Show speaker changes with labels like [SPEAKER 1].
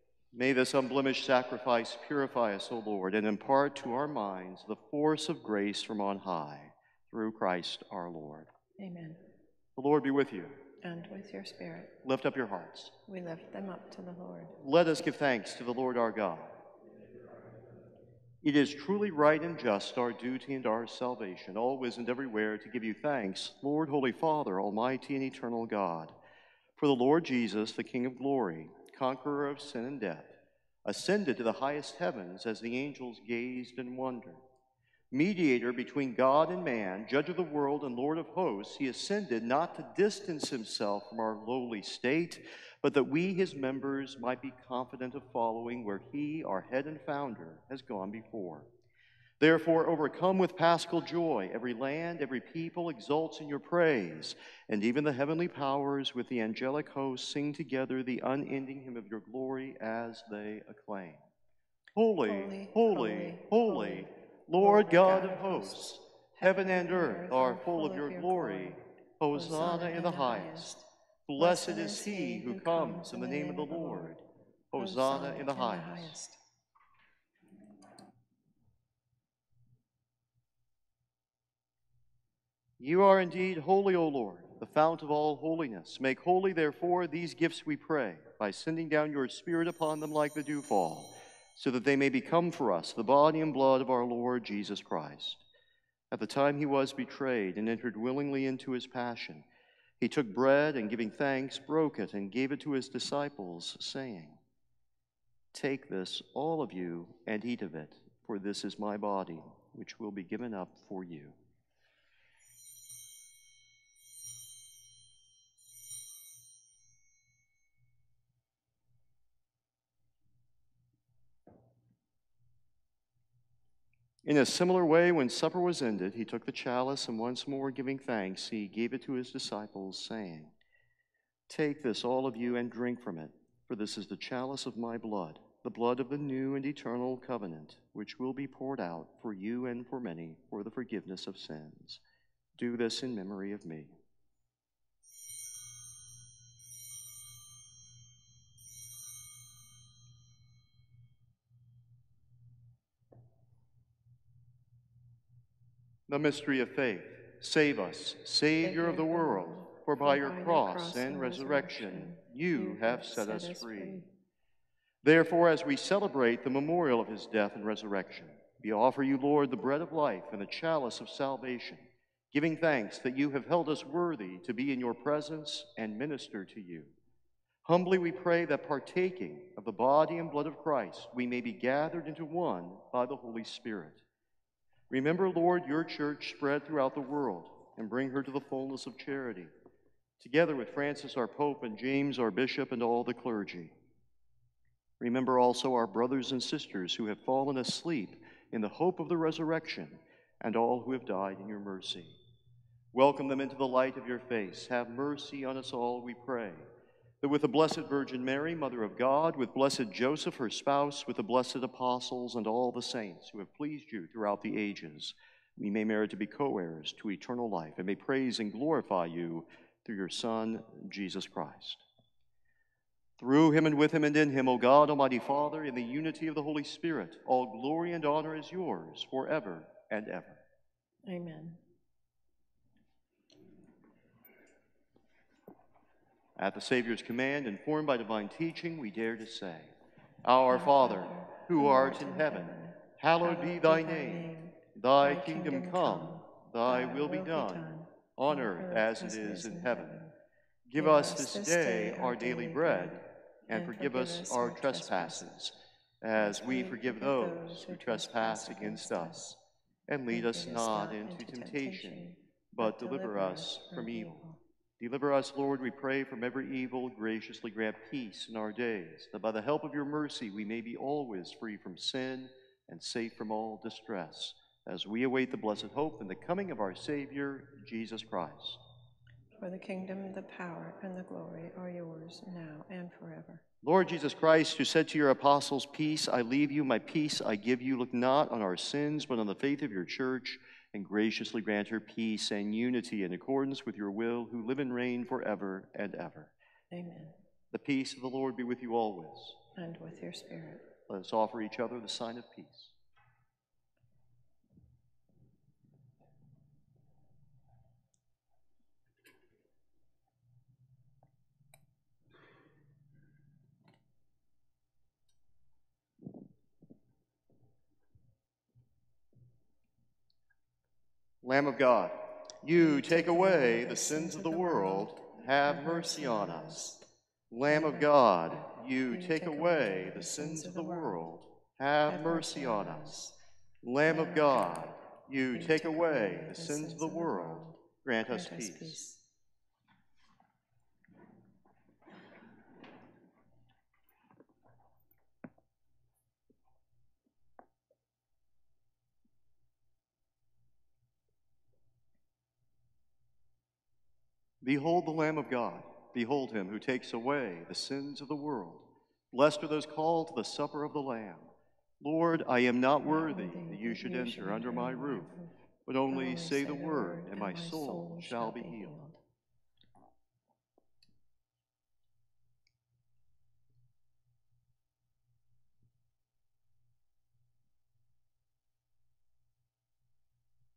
[SPEAKER 1] May this unblemished sacrifice purify us, O Lord, and impart to our minds the force of grace from on high, through Christ our Lord.
[SPEAKER 2] Amen.
[SPEAKER 1] The Lord be with you.
[SPEAKER 2] And with your spirit,
[SPEAKER 1] Lift up your hearts.
[SPEAKER 2] we lift them up to the Lord.
[SPEAKER 1] Let us give thanks to the Lord our God. It is truly right and just, our duty and our salvation, always and everywhere, to give you thanks, Lord, Holy Father, Almighty and eternal God. For the Lord Jesus, the King of glory, conqueror of sin and death, ascended to the highest heavens as the angels gazed and wondered. Mediator between God and man, judge of the world and Lord of hosts, he ascended not to distance himself from our lowly state, but that we, his members, might be confident of following where he, our head and founder, has gone before. Therefore, overcome with paschal joy, every land, every people exults in your praise, and even the heavenly powers with the angelic hosts sing together the unending hymn of your glory as they acclaim. Holy, holy, holy, holy Lord God of hosts, heaven and earth are full of your glory. Hosanna in the highest. Blessed is he who comes in the name of the Lord. Hosanna in the highest. You are indeed holy, O Lord, the fount of all holiness. Make holy, therefore, these gifts, we pray, by sending down your Spirit upon them like the dewfall, so that they may become for us the body and blood of our Lord Jesus Christ. At the time he was betrayed and entered willingly into his passion, he took bread and giving thanks, broke it and gave it to his disciples, saying, Take this, all of you, and eat of it, for this is my body, which will be given up for you. In a similar way, when supper was ended, he took the chalice and once more giving thanks, he gave it to his disciples, saying, Take this, all of you, and drink from it, for this is the chalice of my blood, the blood of the new and eternal covenant, which will be poured out for you and for many for the forgiveness of sins. Do this in memory of me. The mystery of faith. Save us, Savior of the world, for by your cross and resurrection you have set us free. Therefore, as we celebrate the memorial of his death and resurrection, we offer you, Lord, the bread of life and the chalice of salvation, giving thanks that you have held us worthy to be in your presence and minister to you. Humbly we pray that partaking of the body and blood of Christ, we may be gathered into one by the Holy Spirit. Remember, Lord, your church spread throughout the world and bring her to the fullness of charity, together with Francis our Pope and James our Bishop and all the clergy. Remember also our brothers and sisters who have fallen asleep in the hope of the resurrection and all who have died in your mercy. Welcome them into the light of your face. Have mercy on us all, we pray that with the Blessed Virgin Mary, Mother of God, with blessed Joseph, her spouse, with the blessed apostles and all the saints who have pleased you throughout the ages, we may merit to be co heirs to eternal life and may praise and glorify you through your Son, Jesus Christ. Through him and with him and in him, O God, Almighty Father, in the unity of the Holy Spirit, all glory and honor is yours forever and ever.
[SPEAKER 2] Amen.
[SPEAKER 1] At the Savior's command, informed by divine teaching, we dare to say, Our Father, who art in heaven, hallowed be thy name. Thy kingdom come, thy will be done, on earth as it is in heaven. Give us this day our daily bread, and forgive us our trespasses, as we forgive those who trespass against us. And lead us not into temptation, but deliver us from evil. Deliver us, Lord, we pray, from every evil. Graciously grant peace in our days, that by the help of your mercy we may be always free from sin and safe from all distress, as we await the blessed hope and the coming of our Savior, Jesus Christ.
[SPEAKER 2] For the kingdom, the power, and the glory are yours now and forever.
[SPEAKER 1] Lord Jesus Christ, who said to your apostles, Peace I leave you, my peace I give you, look not on our sins, but on the faith of your church, and graciously grant her peace and unity in accordance with your will, who live and reign forever and ever.
[SPEAKER 2] Amen.
[SPEAKER 1] The peace of the Lord be with you always.
[SPEAKER 2] And with your spirit.
[SPEAKER 1] Let us offer each other the sign of peace. Lamb of God, you take away the sins of the world, have mercy on us. Lamb of God, you take away the sins of the world, have mercy on us. Lamb of God, you take away the sins of the world, grant us peace. Behold the Lamb of God. Behold him who takes away the sins of the world. Blessed are those called to the supper of the Lamb. Lord, I am not worthy that you should enter under my roof, but only say the word, and my soul shall be healed.